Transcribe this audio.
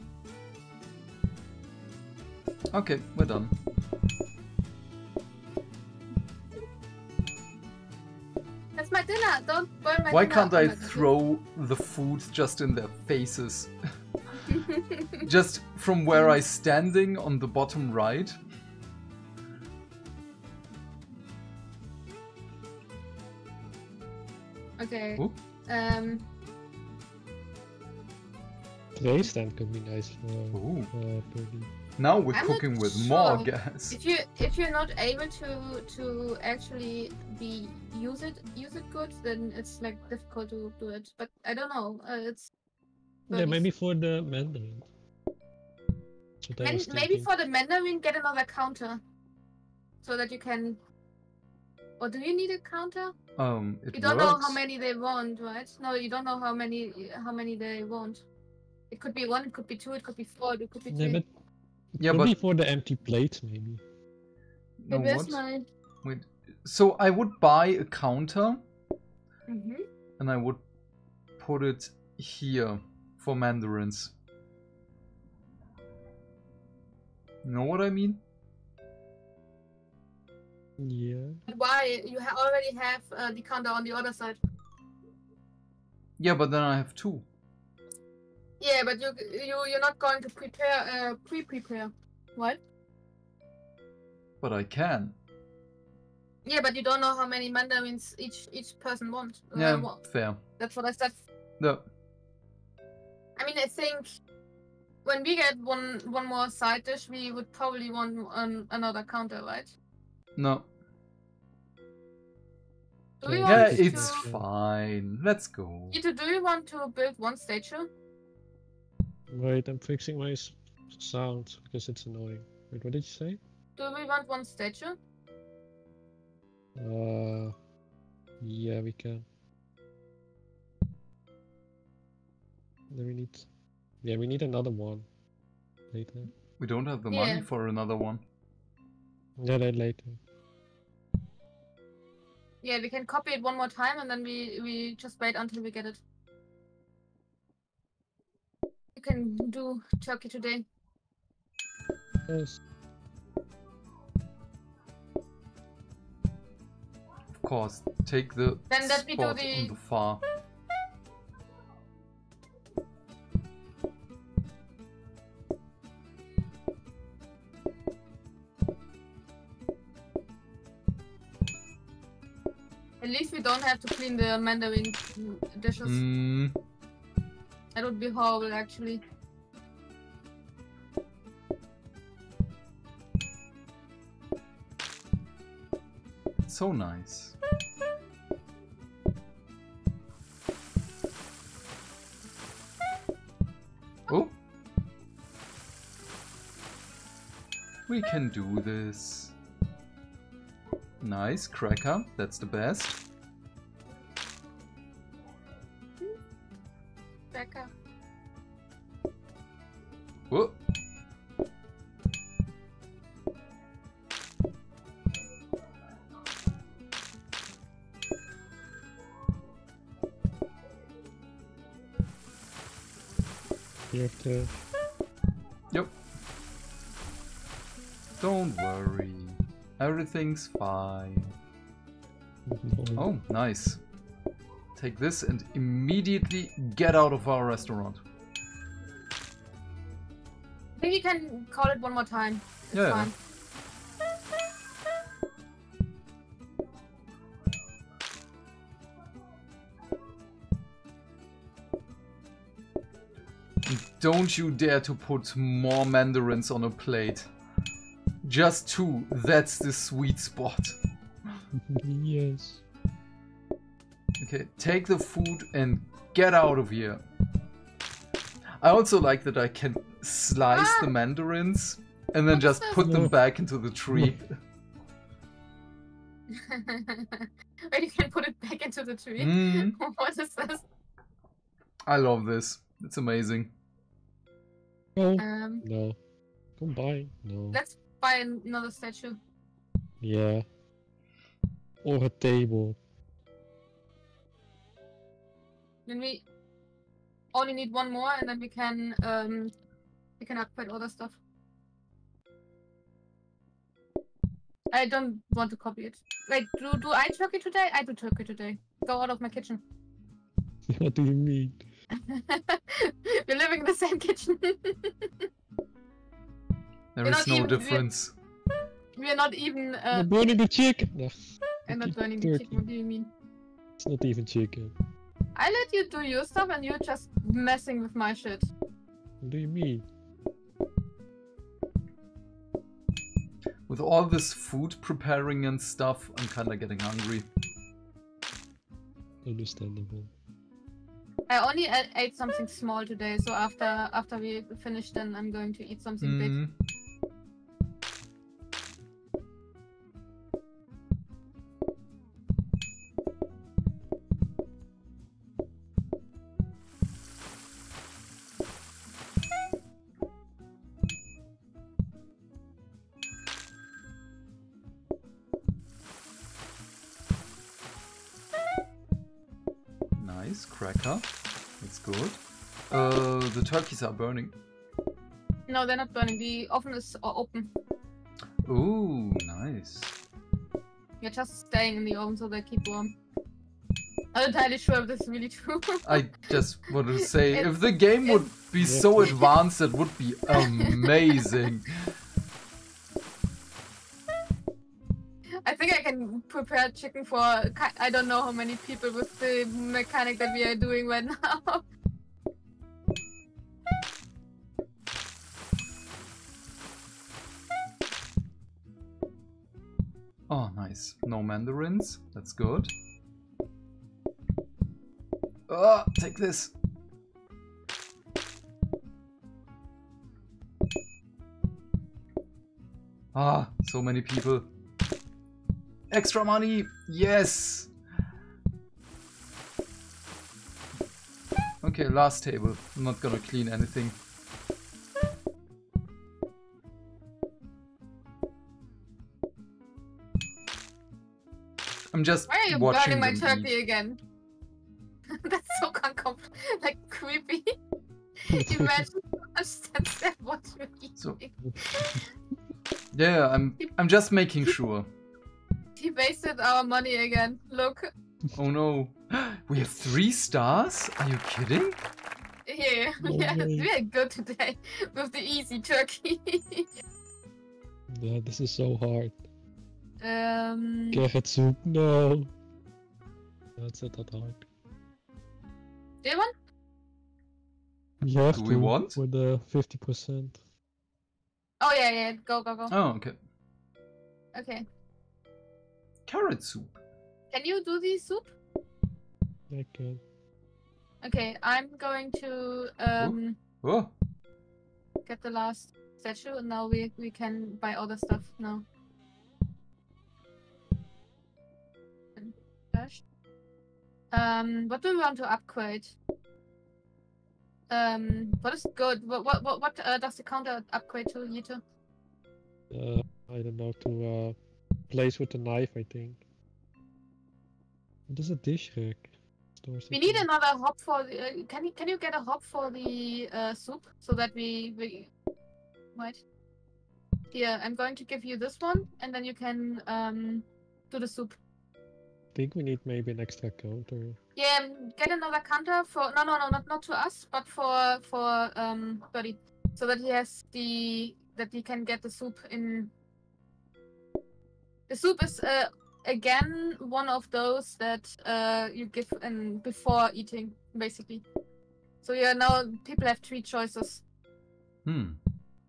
Okay, we're done. That's my dinner. Don't burn my Why dinner. can't I throw the food just in their faces? just from where I'm standing on the bottom right? okay. Oop. Um. Tray stand could be nice for uh, Now we're I'm cooking with more gas. If you if you're not able to to actually be use it use it good, then it's like difficult to do it. But I don't know. Uh, it's Yeah, maybe for the Mandarin. That's what I And was maybe thinking. for the Mandarin, get another counter, so that you can. Or do you need a counter? Um, it You don't works. know how many they want, right? No, you don't know how many how many they want. It could be one, it could be two, it could be four, it could be Yeah, three. but Yeah, could but be for the empty plate, maybe. no, Maybe that's what? my. Wait. So I would buy a counter hmm and I would put it here for mandarins. Know what I mean? Yeah. Why? You ha- already have uh, the counter on the other side. Yeah, but then I have two. Yeah, but you you you're not going to prepare uh, pre-prepare, what? But I can. Yeah, but you don't know how many mandarins each each person wants. Uh, Yeah, wa- fair. that's what I said. No. I mean, I think when we get one one more side dish, we would probably want um, another counter, right? No. Do we Yeah, Yeah, want it's to? fine. Let's go. Yeeto, do you want to build one statue? Wait, I'm fixing my s- sound because it's annoying. Wait, what did you say? Do we want one statue? Uh, yeah, we can. Then we need, yeah, we need another one later. We don't have the Yeah. money for another one. Yeah, then later. Yeah, we can copy it one more time and then we we just wait until we get it. You can do turkey today. Yes. Of course, take the Then let me do spot the- on the far. Don't have to clean the Mandarin dishes. Mm, That would be horrible, actually. so nice. Oh. We can do this. Nice, cracker. That's the best. Becca. Whoa. You have to. Yep. Don't worry. Everything's fine. Oh, nice. Take this and immediately get out of our restaurant. I think you can call it one more time. It's Yeah. fine. Don't you dare to put more mandarins on a plate. Just two, that's the sweet spot. yes. Okay, take the food and get out of here. I also like that I can slice Ah! the mandarins and then just put them back into the tree. Wait, you can put it back into the tree. Mm, what is this? I love this. It's amazing. Oh Um, no. Come by. No. let's buy another statue. Yeah. Or a table. Then we only need one more, and then we can um we can upgrade other stuff. I don't want to copy it. Wait, do do I turkey today? I do turkey today. Go out of my kitchen. what do you mean? We're living in the same kitchen. There You're is no even- difference. We're not even uh You're burning the chicken! No, I'm not burning the chicken. What do you mean? It's not even chicken. I let you do your stuff and you're just messing with my shit. What do you mean? With all this food preparing and stuff, I'm kinda getting hungry. Understandable. I only ate something small today, so after after we finish, then I'm going to eat something big. Mm, Nice, turkeys are burning. No, they're not burning. The oven is uh, open. Ooh, nice. You're just staying in the oven so they keep warm. I'm not entirely sure if this is really true. I just wanted to say, It's- if the game would be so advanced, it would be amazing. I think I can prepare chicken for I don't know how many people with the mechanic that we are doing right now. Oh, nice. No mandarins. That's good. Ah, take this. Ah, so many people. Extra money! Yes! Okay, last table. I'm not gonna clean anything. I'm just Why are you watching burning my turkey eat. again? That's so uncomfortable, like creepy. Imagine understands that what you're eating. So- Yeah, I'm I'm just making sure. He wasted our money again. Look, Oh no. We have three stars? Are you kidding? Yeah, No yes, we are good today with the easy turkey. Yeah, this is so hard. Um, Carrot soup, no. That's not that hard. Do you want? You have Do to we want? with the fifty percent. Oh yeah, yeah. Go, go, go. Oh, okay. Okay. Carrot soup. Can you do the soup? I can. Okay, I'm going to um Oh, get the last statue, and now we we can buy all the stuff now. Um, what do we want to upgrade? Um, what is good? What what what, what uh, does the counter upgrade to, Yeeto? Uh, I don't know to uh, place with the knife. I think. What is a dish rack? We need another hop for the. Uh, can you can you get a hop for the uh, soup so that we we wait. Here, I'm going to give you this one, and then you can um do the soup. I think we need maybe an extra counter. Yeah, um, get another counter for no no no not not to us, but for for um Birdie, so that he has the that he can get the soup in. The soup is uh again one of those that uh you give in before eating basically. So yeah, now people have three choices. hmm.